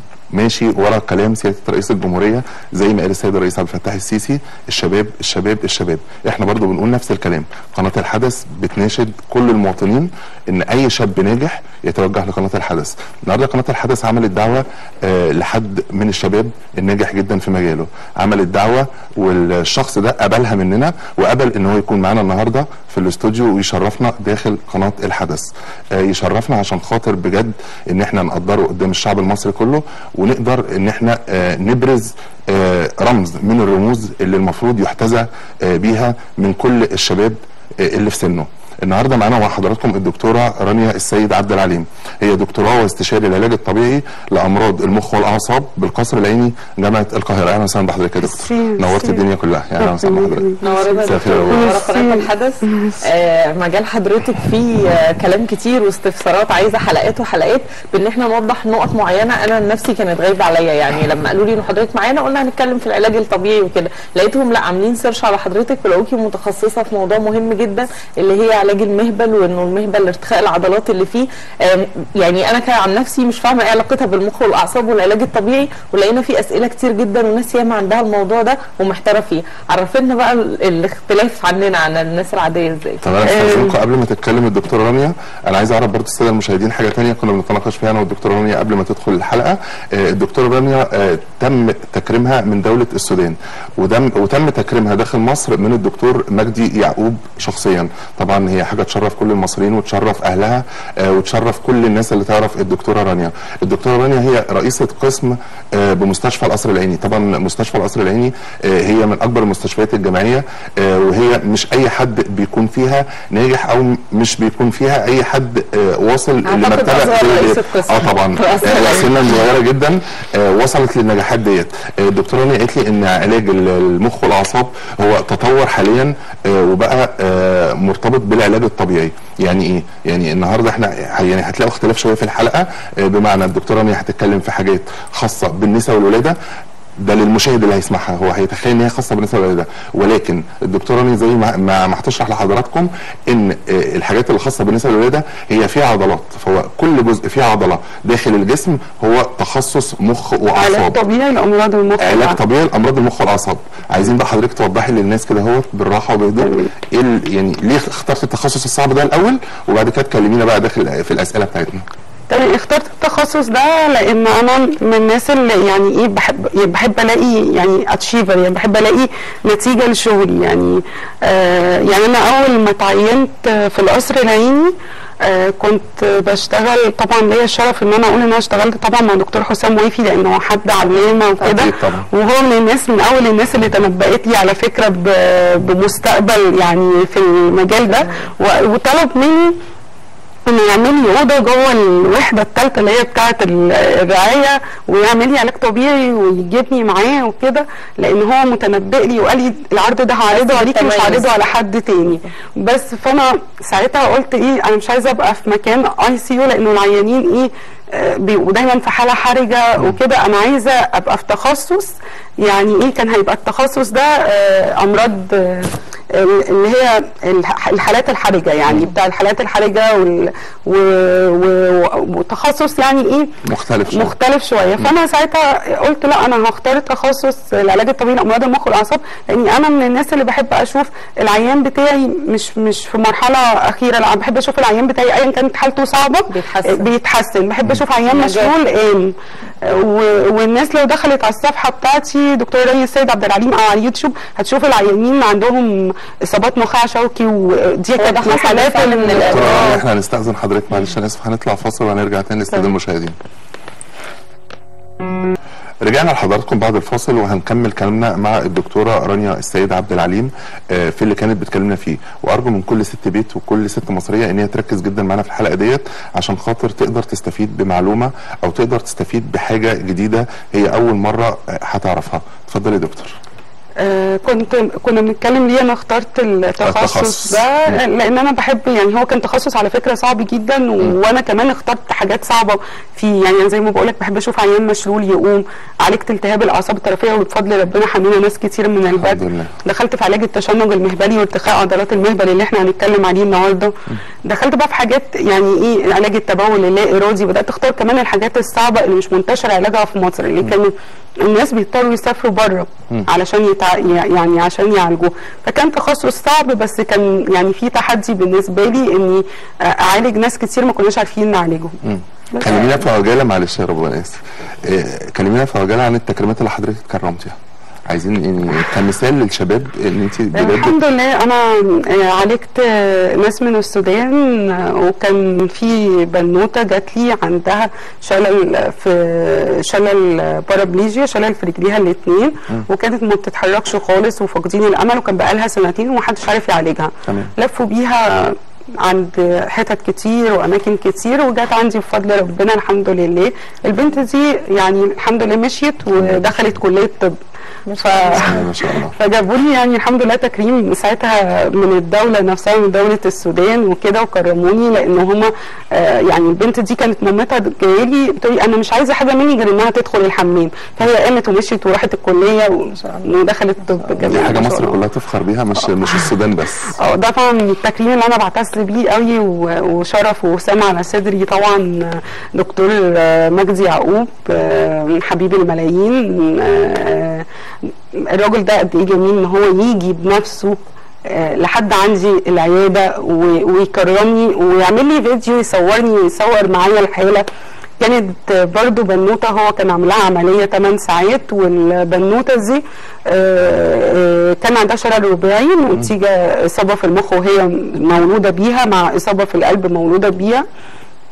ماشي ورا كلام سيادة رئيس الجمهورية زي ما قال السيد الرئيس عبد الفتاح السيسي الشباب الشباب الشباب. إحنا برضو بنقول نفس الكلام. قناة الحدث بتناشد كل المواطنين إن أي شاب ناجح يتوجه لقناة الحدث. النهارده قناة الحدث عملت دعوة آه لحد من الشباب الناجح جدا في مجاله. عملت دعوة والشخص ده قبلها مننا وقبل إن هو يكون معانا النهارده في الاستوديو ويشرفنا داخل قناة الحدث. آه يشرفنا عشان خاطر بجد إن إحنا نقدره قدام الشعب المصري كله ونقدر إن إحنا آه نبرز آه رمز من الرموز اللي المفروض يحتذى آه بيها من كل الشباب اللي في سنه. النهارده معانا مع حضراتكم الدكتوره رانيا السيد عبد العليم. هي دكتوراه واستشاري العلاج الطبيعي لأمراض المخ والأعصاب بالقصر العيني جامعة القاهرة. أهلا وسهلا بحضرتك يا دكتور. نورت. الدنيا كلها. يعني أهلا وسهلا بحضرتك. ميرسي. قناة الحدث آه مجال حضرتك فيه آه كلام كتير واستفسارات عايزة حلقات وحلقات بإن إحنا نوضح نقط معينة. أنا نفسي كانت غايبة عليا. يعني لما قالوا لي إن حضرتك معانا قلنا هنتكلم في العلاج الطبيعي وكده. لقيتهم لا عاملين سيرش على حضرتك ولقوكي متخصصة في موضوع مهم جدا اللي هي علاج المهبل وإنه المهبل ارتخاء العضلات اللي فيه يعني أنا عن نفسي مش فاهمة إيه علاقتها بالمخ والأعصاب والعلاج الطبيعي ولقينا في أسئلة كتير جدا وناس ياما عندها الموضوع ده ومحتارة فيه. عرفنا بقى ال- الاختلاف عننا عن الناس العادية إزاي. طب أنا استاذنكم قبل ما تتكلم الدكتورة رانيا أنا عايز أعرف برضه السادة المشاهدين حاجة تانية كنا بنتناقش فيها أنا والدكتورة رانيا قبل ما تدخل الحلقة. آه، الدكتورة رانيا آه، تم تكريمها من دولة السودان ودم وتم تكريمها داخل مصر من الدكتور مجدي يعقوب شخصيا. طبعا هي حاجة تشرف كل المصريين وتشرف أهلها آه، وتشرف كل الناس اللي تعرف الدكتورة رانيا. الدكتورة رانيا هي رئيسة قسم آه، بمستشفى القصر العيني. طبعا مستشفى القصر العيني آه، هي من أكبر المستشفيات الجامعية وهي مش أي حد بيكون فيها ناجح أو مش بيكون فيها أي حد واصل لمرتبة. آه طبعا. سنا صغيرة جدا وصلت للنجاحات ديت. الدكتورة رانيا قالت لي إن علاج ال- المخ والأعصاب هو تطور حاليا وبقى مرتبط بالعلاج الطبيعي. يعني إيه؟ يعني النهارده إحنا يعني هتلاقوا اختلاف شوية في الحلقة آه، بمعنى الدكتورة رانيا هتتكلم في حاجات خاصة بالنساء والولادة. ده للمشاهد اللي هيسمعها. هو هيتخيل إن هي خاصه بالنسبة للولاده ولكن الدكتورة رانيا زي ما ما هتشرح لحضراتكم إن آه، الحاجات اللي خاصة بالنسبة للولاده هي فيها عضلات. فهو كل جزء فيه عضلة داخل الجسم هو تخصص مخ علاج واعصاب طبيعي لأمراض المخ علاج طبيعي لأمراض المخ والأعصاب. عايزين بقى حضرتك توضحي للناس كده أهوت بالراحة وبهدوء إيه يعني ليه اخترت التخصص الصعب ده الأول وبعد كده تكلمينا بقى داخل في الأسئلة بتاعتنا. تمام اخترت التخصص ده لأن أنا من الناس اللي يعني إيه بحب بحب ألاقي يعني اتشيفر يعني بحب ألاقي نتيجة لشغلي. يعني آه يعني أنا أول ما اتعينت في القصر العيني آه كنت بشتغل طبعا ليا الشرف إن أنا أقول إن أنا اشتغلت طبعا مع دكتور حسام ويفي لأنه هو حد علامة وكده. وهو من الناس من أول الناس اللي تنبأت لي على فكرة بمستقبل يعني في المجال ده. وطلب مني إنه يعمل لي أوضة جوه الوحدة الثالثه اللي هي بتاعه ال- الرعاية ويعمل لي علاج طبيعي ويجيبني معاه وكده لأن هو متنبئ لي وقال لي العرض ده هعرضه عليكي مش. هعرضه على حد تاني بس فأنا ساعتها قلت إيه أنا مش عايزة أبقى في مكان اي سي يو لأنه العيانين إيه آه، بيبقوا دايما في حالة حرجة وكده أنا عايزة أبقى في تخصص يعني إيه كان هيبقى التخصص ده آه، أمراض آه، اللي هي الح- الحالات الحرجة يعني بتاع الحالات الحرجة وال- وتخصص يعني إيه؟ مختلف شوية. مختلف شوية. فأنا ساعتها قلت لا أنا هختار تخصص العلاج الطبيعي لأمراض المخ والأعصاب لأني أنا من الناس اللي بحب أشوف العيان بتاعي مش مش في مرحلة أخيرة لا بحب أشوف العيان بتاعي ايا كانت حالته صعبة بيتحسن. بيتحسن. بحب أشوف عيان. مشلول قام والناس لو دخلت على الصفحة بتاعتي دكتور رانيا السيد عبد العليم أو على اليوتيوب هتشوف العيانين عندهم إصابات نخاع شوكي ودي هو ده كانت حصل الحالات بالفعل من. رانيا إحنا هنستأذن حضرتك معلش أنا اسف هنطلع فاصل وهنرجع تاني لاستاذ المشاهدين. رجعنا لحضراتكم بعد الفاصل وهنكمل كلامنا مع الدكتورة رانيا السيد عبد العليم آه، في اللي كانت بتكلمنا فيه. وأرجو من كل ست بيت وكل ست مصرية إن هي تركز جدا معانا في الحلقة ديت عشان خاطر تقدر تستفيد بمعلومة أو تقدر تستفيد بحاجة جديدة هي أول مرة آه، هتعرفها. اتفضلي يا دكتور. آه كنت كنا بنتكلم ليه أنا اخترت التخصص التخصص. ده؟ لأن أنا بحب يعني هو كان تخصص على فكرة صعب جدا وأنا كمان اخترت حاجات صعبة فيه. يعني زي ما بقول لك بحب أشوف عيان مشلول يقوم عالجت التهاب الأعصاب الطرفية وبفضل ربنا حمينا ناس كتير من لله. دخلت في علاج التشنج المهبلي وارتخاء عضلات المهبل اللي إحنا هنتكلم عليه النهارده. دخلت بقى في حاجات يعني إيه علاج التبول اللا ارادي بدأت أختار كمان الحاجات الصعبة اللي مش منتشر علاجها في مصر اللي كانت الناس بيضطروا يسافروا بره علشان يتع... يعني عشان يعالجوه. فكان تخصص صعب بس كان يعني في تحدي بالنسبة لي إني أعالج ناس كتير ما كناش عارفين نعالجهم. كلمينا في عجالة معلش يا رب. أنا اسف آه، كلمينا في عجالة عن التكريمات اللي حضرتك كرمتيها عايزين يعني كمثال للشباب ان انت بجد الحمد لله. أنا آه، عالجت آه، ناس من السودان آه، وكان في بنوتة جات لي عندها شلل في شلل بارابليجيا شلل في رجليها الاثنين وكانت ما بتتحركش خالص وفاقدين الأمل وكان بقالها سنتين ومحدش عارف يعالجها. لفوا بيها عند حتت كتير وأماكن كتير وجات عندي بفضل ربنا الحمد لله. البنت دي يعني الحمد لله مشيت ودخلت كلية طب. ف... فجابوا لي يعني الحمد لله تكريم ساعتها من الدولة نفسها من دولة السودان وكده وكرموني لأن هم آه يعني البنت دي كانت مامتها جاية لي بتقول لي أنا مش عايزة حاجة مني غير إنها تدخل الحمام. فهي قامت ومشيت وراحت الكلية و- ودخلت طب دي حاجة مصر. كلها تفخر بيها مش مش السودان بس. آه ده طبعا التكريم اللي أنا بعتز بيه قوي وشرف وسام على صدري طبعا دكتور آه، مجدي يعقوب آه، حبيب الملايين آه، الراجل ده قد إيه جميل إن هو يجي بنفسه آه، لحد عندي العيادة ويكرمني ويعمل لي فيديو يصورني ويصور معايا الحالة. كانت برضو بنوتة هو كان عاملها عملية 8 ساعات والبنوتة دي آه، آه، كان عندها شلل رباعي نتيجه إصابة في المخ وهي مولودة بيها مع إصابة في القلب مولودة بيها.